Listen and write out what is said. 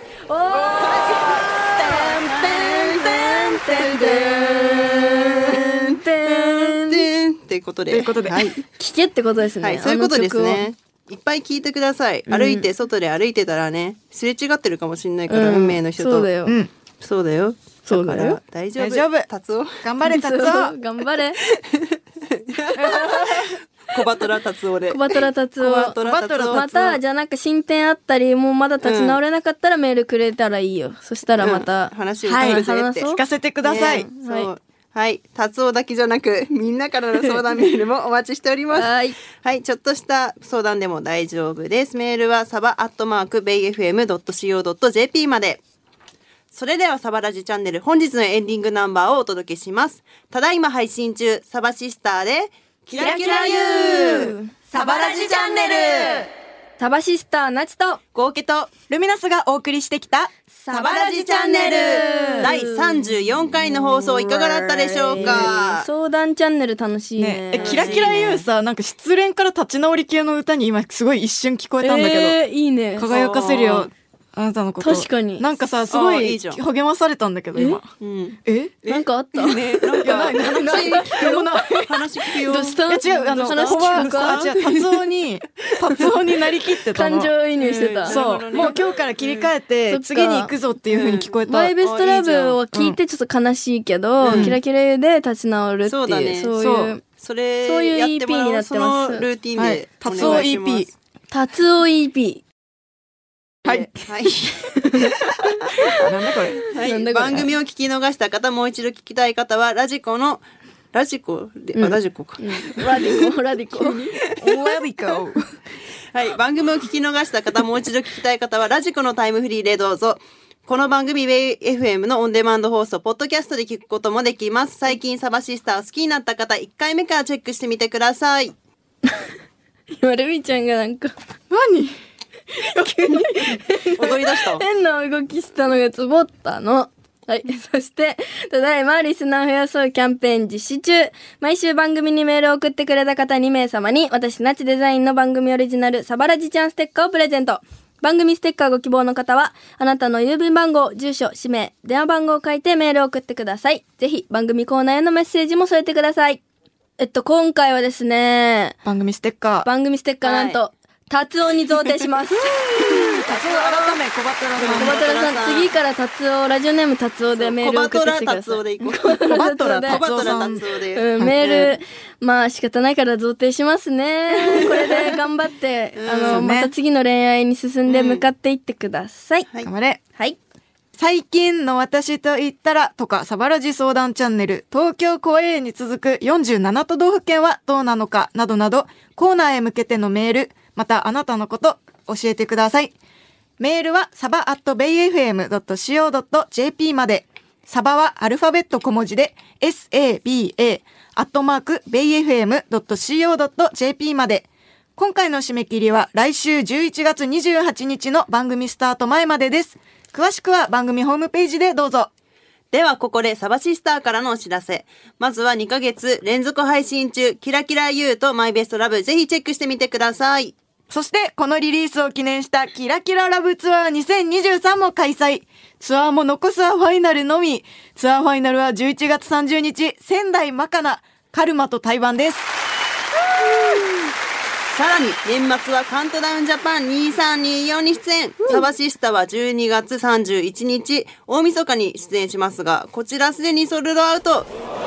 おーてんてんてんてんてんてんてんでーんってことでということで、はい、聞けってことですね、はい、そういうことですあの曲ねいっぱい聞いてください歩いて外で歩いてたらねすれ違ってるかもしれないから、を運命の人とそうだよ、うんそうだよそうだよから大丈夫大丈夫達夫頑張れカツオそう頑張れ小バトラ達夫でコバトラ達夫コバトラ達夫またじゃあなんか進展あったりもうまだ立ち直れなかったらメールくれたらいいよ、そしたらまた、うん話をはい聞かせて話そう聞かせてください、ねはいそうはい達夫だけじゃなく みんなからの相談メールもお待ちしておりますはいはい、ちょっとした相談でも大丈夫です。メールはサバアットマークベイ FM.co.jp まで。それではサバラジチャンネル本日のエンディングナンバーをお届けします。ただいま配信中、サバシスターで、キラキラ YOU! サバラジチャンネルタバシスターナチと合計とルミナスがお送りしてきたサバラジチャンネル第34回の放送いかがだったでしょうか相談チャンネル楽しいねねえキラキラ言うさなんか失恋から立ち直り系の歌に今すごい一瞬聞こえたんだけど、えーいいね輝かせるよあなたのこと確かになんかさすごあーいいいじゃん励まされたんだけど今うん。えいなんかあった、なんやないかないないでもない話聞くよどうしたいや違うあの話聞くかあ違う達夫に達夫になりきってたの感情移入してた、そなるほどうねもう今日から切り替うえんそてっか次に行くぞっていう風に聞こえたマイベストラブをあいいじゃん聞いてちょっと悲しいけど、うんキラキラで立ち直るっていう、そうだねそうそいううそれそういうやってもら EP になってますそのルーティンはでいお願いします、達夫 EP 達夫 EP はい、なんだこれ。 はいなんだこれ番組を聞き逃した方もう一度聞きたい方はラジコのラジコで、あうんラジコか、ラディコラディコ ラビカを。はい、番組を聞き逃した方、もう一度聞きたい方は、ラジコのタイムフリーでどうぞ。この番組、ベイ FM のオンデマンド放送、ポッドキャストで聞くこともできます。最近、サバシスターを好きになった方、1回目からチェックしてみてください。今ルミちゃんがなんか何 踊り出した。変な動きしたのがツボったの。はい。 そして、ただいまリスナー増やそうキャンペーン実施中。毎週番組にメールを送ってくれた方2名様に、私、ナチデザインの番組オリジナル、サバラジちゃんステッカーをプレゼント。番組ステッカーご希望の方は、あなたの郵便番号、住所、氏名、電話番号を書いてメールを送ってください。ぜひ、番組コーナーへのメッセージも添えてください。えっと、今回はですね、番組ステッカー。番組ステッカーなんと、達夫に贈呈します。達夫改め小バトラ小バトラさん次から達夫ラジオネーム達夫でメールを送ってきてくだそう小バトラ達夫でさい行こう。小バトラ小バトラ達達夫で。うん、メール、まあ仕方ないから贈呈します ね。これで頑張って、あその、うねまた次の恋愛に進んで向かっていってください。はい頑張れ。はい。最近の私と言ったらとかサバラジ相談チャンネル東京公演に続く47都道府県はどうなのかなどなどコーナーへ向けてのメールまたあなたのこと教えてくださいメールはサバ at bayfm.co.jp までサバはアルファベット小文字で saba アットマーク bayfm.co.jp まで今回の締め切りは来週11月28日の番組スタート前までです。詳しくは番組ホームページでどうぞ。ではここでサバシスターからのお知らせ。まずは2ヶ月連続配信中、キラキラ U とマイベストラブ、ぜひチェックしてみてください。そして、このリリースを記念したキラキララブツアー2023も開催。ツアーも残すはファイナルのみ。ツアーファイナルは11月30日、仙台マカナ、カルマと台湾です。さらに年末はカウントダウンジャパン2324に出演、サバシスタは12月31日大晦日に出演しますがこちらすでにソールドアウト